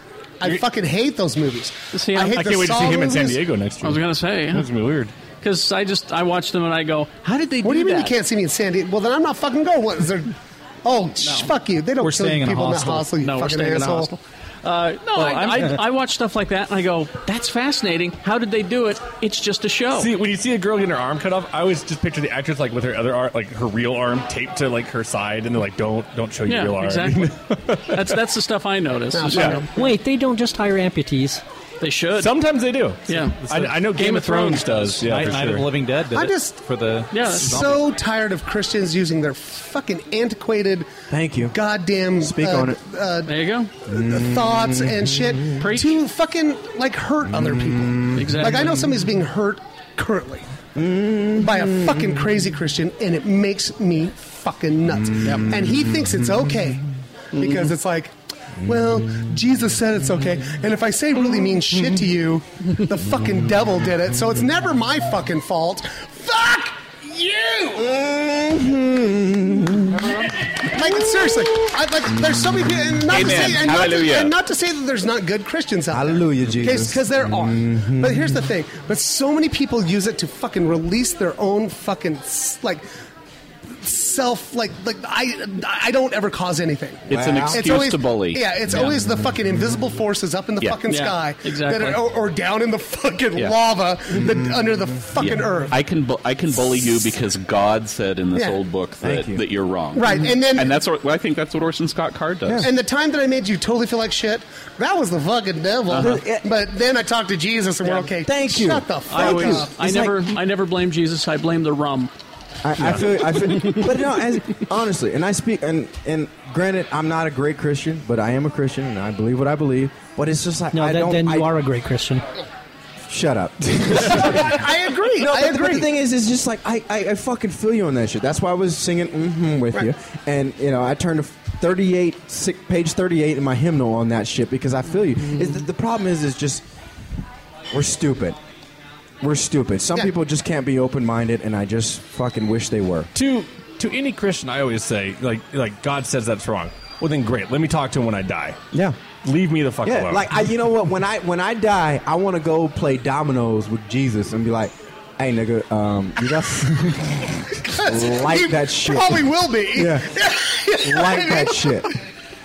I fucking hate those movies. I hate the Saw movies. I was gonna say That's gonna be weird because I just I watched them and I go, how did they? What do you mean that? you can't see me in San Diego? Well, then I'm not fucking going. What is there? Oh, sh- fuck you. They don't We're kill staying in a people hostel. that hostel. You No, we're fucking staying in a asshole. hostel. Uh, no, Well, I, I'm- I, I watch stuff like that and I go, that's fascinating. How did they do it? It's just a show. See, when you see a girl getting her arm cut off, I always just picture the actress like with her other arm, like her real arm taped to like her side, and they're like, "Don't, don't show your yeah, real arm." exactly. that's that's the stuff I notice. Yeah. Wait, they don't just hire amputees. They should. Sometimes they do. Yeah, I, I know Game, of Thrones, does. Yeah, Night, for Night sure. of the Living Dead did I it just- for the zombie. so tired of Christians using their fucking antiquated, thank you, goddamn, Speak uh, on it. Uh, there you go, thoughts and shit to fucking like hurt other people. Exactly. Like I know somebody's being hurt currently by a fucking crazy Christian, and it makes me fucking nuts. Mm. And he thinks it's okay because it's like. Well, Jesus said it's okay, and if I say really mean shit to you, the fucking devil did it, so it's never my fucking fault. Fuck you! Mm-hmm. Like seriously, I, like there's so many people, and not, to Amen. say, and, not to, Hallelujah. and not to say that there's not good Christians out Hallelujah, there, Jesus. Mm-hmm. because there are. But here's the thing: but so many people use it to fucking release their own fucking s- like self like like I I don't ever cause anything. It's an excuse always- to bully. Yeah, it's Yeah. always Mm-hmm. the fucking invisible forces up in the Yeah. fucking Yeah, sky, exactly. that are, or, or down in the fucking Yeah. lava that, Mm-hmm. under the fucking Yeah. earth. I can bu- I can bully you because God said in this Yeah. old book that, Thank you. that you're wrong. Right, and then- and that's what well, I think that's what Orson Scott Card does. And the time that I made you totally feel like shit, that was the fucking devil. Uh-huh. But then I talked to Jesus and we're okay. Thank you. Shut the fuck I always, up. I never, I never blame Jesus. I blame the rum. I, I feel, I feel, but no, as, honestly, and I speak, and and granted, I'm not a great Christian, but I am a Christian, and I believe what I believe. But it's just like No, I then, don't. then you I- are a great Christian. Shut up. I, I agree. No, I but, the- agree. but the thing is, is just like I, I, I fucking feel you on that shit. That's why I was singing mm-hmm with you, and you know I turned to thirty-eight, six, page thirty-eight in my hymnal on that shit because I feel you. Is the, the problem is, is just we're stupid. We're stupid. Some Yeah. people just can't be open-minded, and I just fucking wish they were. to to any Christian, I always say like like God says that's wrong. Well, then great. Let me talk to him when I die. Yeah, leave me the fuck Yeah, alone. like I, you know what? When I when I die, I want to go play dominoes with Jesus and be like, "Hey, nigga, um, you got You light that shit." Probably will be. Yeah, light that shit.